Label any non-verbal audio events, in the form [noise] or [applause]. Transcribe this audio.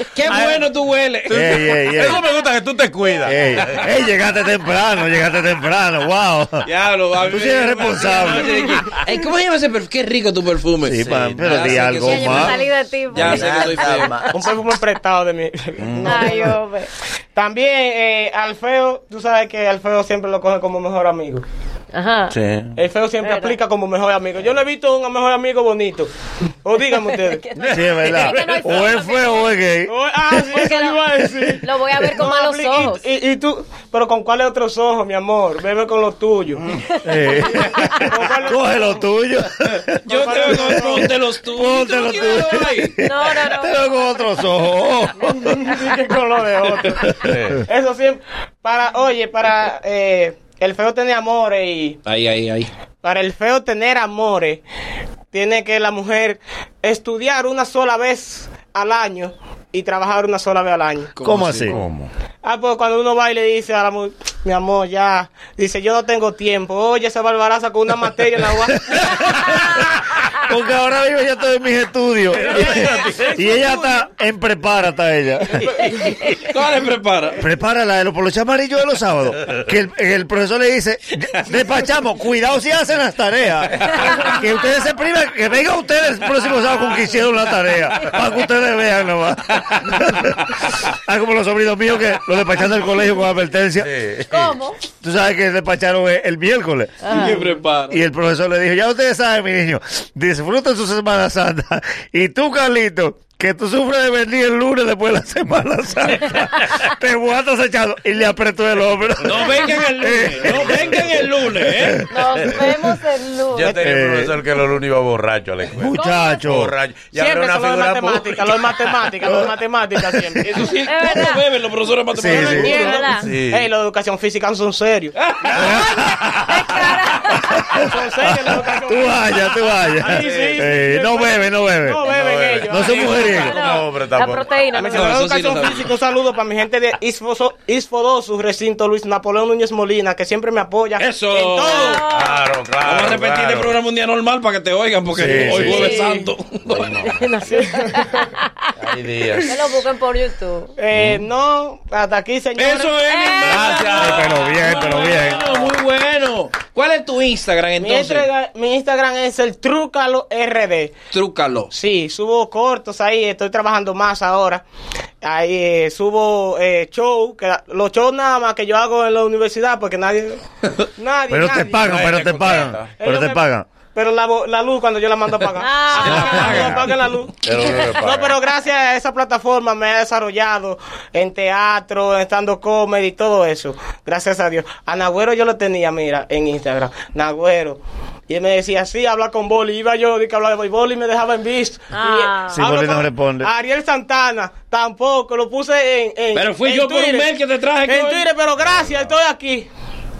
Qué bueno tú hueles. Ey, ey, ey. [laughs] Eso me gusta que tú te cuidas. Ey, ey, llegaste temprano, llegaste temprano, wow. Diablo, a mí Tú me- sí eres responsable. Ey, ¿Cómo se llama ese perfume? Qué rico tu perfume. Sí, pa- pero Ya di sé que algo soy- más. Salí de ti. Ya sé que soy feo. Un perfume prestado de mí. No, Ay, no. hombre. También, eh, al feo, tú sabes que al feo siempre lo coge como mejor amigo. Ajá. Sí. El feo siempre aplica como mejor amigo. Yo no he visto un mejor amigo bonito. O [laughs] díganme ustedes. Sí, es verdad. O es feo o es gay. O- ah, sí, Porque eso lo- iba a decir. lo voy a ver con malos aplica- ojos. Y, y- y tú, pero ¿con cuáles otros ojos, mi amor? Bebe [laughs] con los tuyos. Eh, Coge lo tuyo. Yo te veo con ponte los tuyos. Ponte lo tuyo. No, no, no. Te veo con otros [laughs] ojos. ¿Qué color de otro? Eso siempre. Para, oye, para eh, el feo tener amores y [laughs] Ahí, ahí, ahí. para el feo tener amores, tiene que la mujer estudiar una sola vez al año y trabajar una sola vez al año. ¿Cómo así? Ah, pues cuando uno va y le dice a la mujer, mi amor, ya, dice, yo no tengo tiempo. Oye, esa barbaraza con una materia en la UAS. Porque ahora mismo ya estoy en mis estudios. Y ella está en prepara, está ella. ¿Cómo le prepara? Prepárala de los poloches amarillos de los sábados. Que el, el profesor le dice, despachamos, cuidado si hacen las tareas. Que ustedes se priven, que vengan ustedes el próximo sábado con que hicieron la tarea. Para que ustedes vean nomás. [laughs] ah, como los sobrinos míos que los despacharon del colegio con advertencia. ¿Cómo? Tú sabes que despacharon el, el miércoles. ¿Qué prepara? Y el profesor le dijo, ya ustedes saben, mi niño, disfruten su Semana Santa. Y tú, Carlito, que tú sufres de venir el lunes después de la Semana [laughs] Santa, te guardas echado. Y le apretó el hombro. No vengan el lunes. No vengan el lunes, ¿eh? Nos vemos el Yo lunes. tenía Eh. un profesor que los lunes iba borracho a la escuela. Muchacho. Borracho. Y Siempre habrá son una los de figura matemática, los de matemática, los de matemática siempre. Eso sí, verdad. ¿cómo beben los profesores de Sí, matemáticas? sí. Es verdad. Sí. Ey, los de educación física son serios. son serios los de educación Tú vayas, tú vayas. Ay, sí, sí. Eh, no bebe, no bebe. No beben ellos. No son mujeriegos. No, hombre, La tampoco. proteína. Me no, dice, la no. eso sí educación lo sabía. física, un saludo para mi gente de Isfoso- Isfodosu, recinto Luis Napoleón Núñez Molina, que siempre me apoya. Eso. [laughs] En todo. Claro, claro. Vamos a repetir claro. el programa un día normal para que te oigan, porque Sí, hoy sí. jueves Sí. santo. Hay [laughs] días. Que lo busquen por YouTube. Eh. Eh, no, hasta aquí, señores. Mm. Eso es. mi hermano. Ay, pero bien, pero bien. Bueno, muy bueno. ¿Cuál es tu Instagram Mi, entonces? entrega- mi Instagram es el Trúcalo RD. Trúcalo. Sí, subo cortos ahí, estoy trabajando más ahora. Ahí eh, subo eh, show, que la- los shows nada más que yo hago en la universidad porque nadie... nadie Pero te nadie. pagan, pero te pagan. Pero Ellos te me- pagan. Pero la, vo- la luz cuando yo la mando a pagar. Ah. Hasta Se que no [laughs] la pagan. paguen la luz. Pero no le pagan. No, pero gracias a esa plataforma me he desarrollado en teatro, en estando comedy y todo eso. Gracias a Dios. A Nagüero yo lo tenía, mira, en Instagram. Nagüero. Y él me decía, sí, habla con Boli. Iba yo, di que hablaba de Boli y me dejaba en visto. Ah. Y, Sí, hablo Boli no con responde. Ariel Santana, tampoco. Lo puse en. en- Pero fui en yo por un Twitter. mail que te traje, En coño. Twitter, pero gracias, estoy aquí.